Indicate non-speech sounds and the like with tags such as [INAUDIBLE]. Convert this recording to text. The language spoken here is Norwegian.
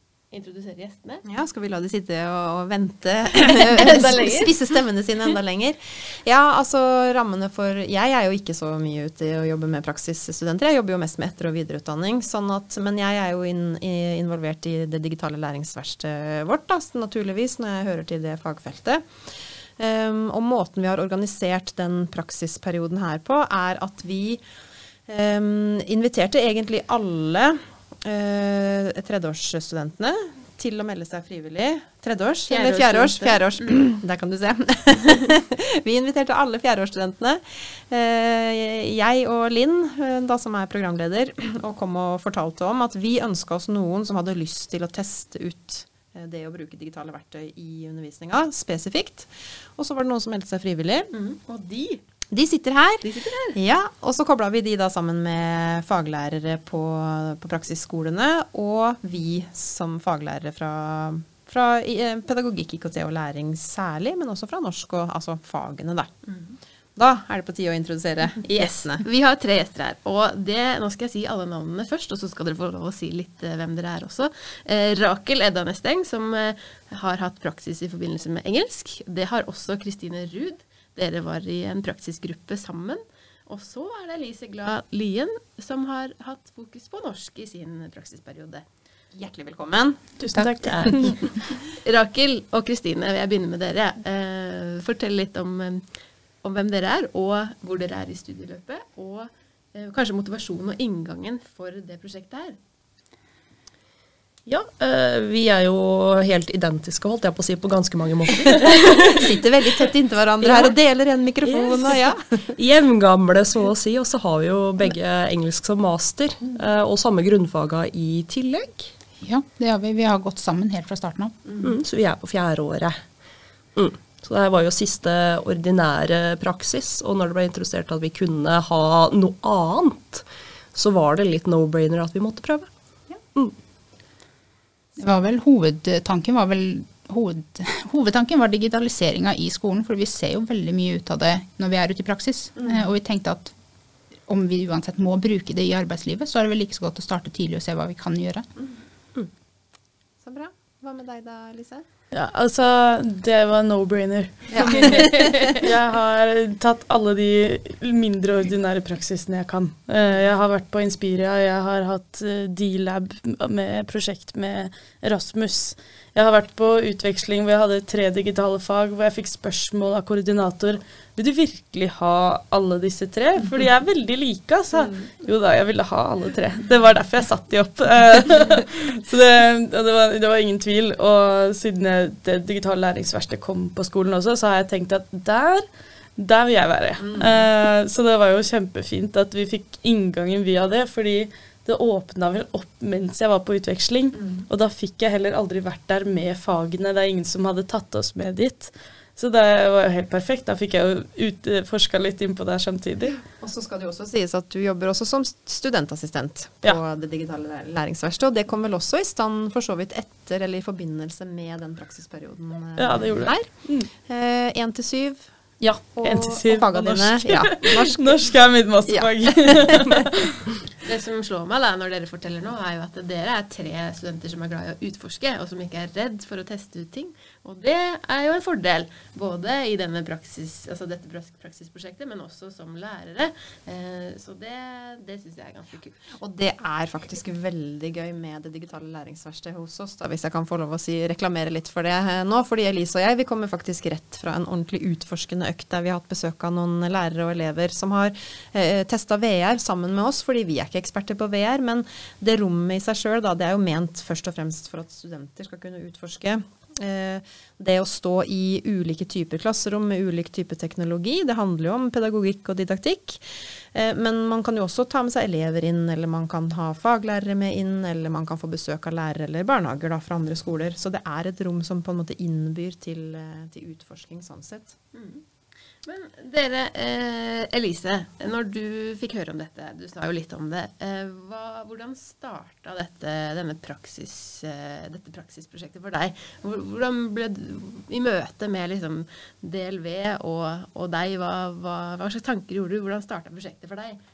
introduserer gjestene. Ja, skal vi la de sitte og, og vente? [LAUGHS] Spisse stemmene sine enda lenger? Ja, altså rammene for Jeg er jo ikke så mye ute i å jobbe med praksisstudenter. Jeg jobber jo mest med etter- og videreutdanning. Sånn at, men jeg er jo inn, i, involvert i det digitale læringsverkstedet vårt, da, naturligvis, når jeg hører til det fagfeltet. Um, og måten vi har organisert den praksisperioden her på, er at vi um, inviterte egentlig alle uh, tredjeårsstudentene til å melde seg frivillig. Tredjeårs? Eller fjerdeårs? Fjerdeårs. [CLEARS THROAT] Der kan du se. [LAUGHS] vi inviterte alle fjerdeårsstudentene. Eh, jeg og Linn, eh, da som er programleder, [CLEARS THROAT] og kom og fortalte om at vi ønska oss noen som hadde lyst til å teste ut det å bruke digitale verktøy i undervisninga spesifikt. Og så var det noen som meldte seg frivillig. Og de, De sitter her. de sitter her. Ja, og så kobla vi de da sammen med faglærere på, på praksisskolene, og vi som faglærere fra, fra eh, pedagogikk, IKT og læring særlig, men også fra norsk og altså fagene, da. Da er det på tide å introdusere gjestene. Vi har tre gjester her. Og det, nå skal jeg si alle navnene først, og så skal dere få lov å si litt eh, hvem dere er også. Eh, Rakel Edda Nesteng, som eh, har hatt praksis i forbindelse med engelsk. Det har også Kristine Ruud. Dere var i en praksisgruppe sammen. Og så er det Elise Glad Lien, som har hatt fokus på norsk i sin praksisperiode. Hjertelig velkommen. Tusen takk. [LAUGHS] Rakel og Kristine, jeg begynner med dere. Eh, fortell litt om, eh, om hvem dere er, og hvor dere er i studieløpet. Og eh, kanskje motivasjonen og inngangen for det prosjektet her. Ja, øh, vi er jo helt identiske, holdt jeg på å si, på ganske mange måter. [LAUGHS] [LAUGHS] Sitter veldig tett inntil hverandre Ja. her og deler en mikrofon. Og ja. [LAUGHS] Jevngamle, så å si, og så har vi jo begge engelsk som master, øh, og samme grunnfaga i tillegg. Ja, det har vi. Vi har gått sammen helt fra starten av. Mm, så vi er på fjerde året. Mm. Så det var jo siste ordinære praksis, og når det ble introdusert at vi kunne ha noe annet, så var det litt no-brainer at vi måtte prøve. Mm. Det var vel hovedtanken var vel hoved, hovedtanken var digitaliseringa i skolen, for vi ser jo veldig mye ut av det når vi er ute i praksis. Mm. Og vi tenkte at om vi uansett må bruke det i arbeidslivet, så er det vel like så godt å starte tidlig og se hva vi kan gjøre. Hva med deg da, Lise? Ja, altså, det var no-brainer. Ja. [LAUGHS] Jeg har tatt alle de mindre ordinære praksisene jeg kan. Eh, Jeg har vært på Inspiria, jeg har hatt eh, D-lab med prosjekt med Rasmus. Jeg har vært på utveksling hvor jeg hadde tre digitale fag, hvor jeg fikk spørsmål av koordinator. Vil du virkelig ha alle disse tre? For de er veldig like, altså. Jo da, jeg ville ha alle tre. Det var derfor jeg satte de opp. Eh, [LAUGHS] Så det, det, var, det var ingen tvil. Og siden jeg, det digitale læringsverkstedet kom på skolen også, så har jeg tenkt at der der vil jeg være. Eh, så det var jo kjempefint at vi fikk inngangen via det, fordi det åpna vel opp mens jeg var på utveksling. Og da fikk jeg heller aldri vært der med fagene. Det er ingen som hadde tatt oss med dit. Så det var jo helt perfekt. Da fikk jeg jo utforska litt inn på det samtidig. Og så skal det jo også sies at du jobber også som studentassistent på Ja. det digitale læ- læringsverkstedet. Og det kom vel også i stand for så vidt etter eller i forbindelse med den praksisperioden eh, Ja, det gjorde det. der. Én til syv. Ja. Og, En til syv og faga dine. norsk. Ja, norsk. [LAUGHS] Norsk er mitt masterfag. [LAUGHS] Det som slår meg da når dere forteller nå, er jo at dere er tre studenter som er glad i å utforske, og som ikke er redd for å teste ut ting. Og det er jo en fordel, både i praksis, altså dette praksisprosjektet, men også som lærere. Eh, så det, det syns jeg er ganske kult. Og det er faktisk veldig gøy med det digitale læringsverkstedet hos oss, da, hvis jeg kan få lov å si, reklamere litt for det eh, nå. Fordi Elise og jeg vi kommer faktisk rett fra en ordentlig utforskende økt der vi har hatt besøk av noen lærere og elever som har eh, testa VR sammen med oss, fordi vi er ikke eksperter på VR. Men det rommet i seg sjøl, det er jo ment først og fremst for at studenter skal kunne utforske. Eh, det å stå i ulike typer klasserom med ulik type teknologi, det handler jo om pedagogikk og didaktikk. Eh, Men man kan jo også ta med seg elever inn, eller man kan ha faglærere med inn, eller man kan få besøk av lærere eller barnehager da, fra andre skoler. Så det er et rom som på en måte innbyr til, eh, til utforsking sånn sett. Men dere, eh, Elise, når du fikk høre om dette, du sa jo litt om det. Eh, hva, hvordan starta dette, praksis, eh, dette praksisprosjektet for deg? Hvordan ble du i møte med liksom DLV og, og deg? Hva, hva, hva slags tanker gjorde du? Hvordan starta prosjektet for deg?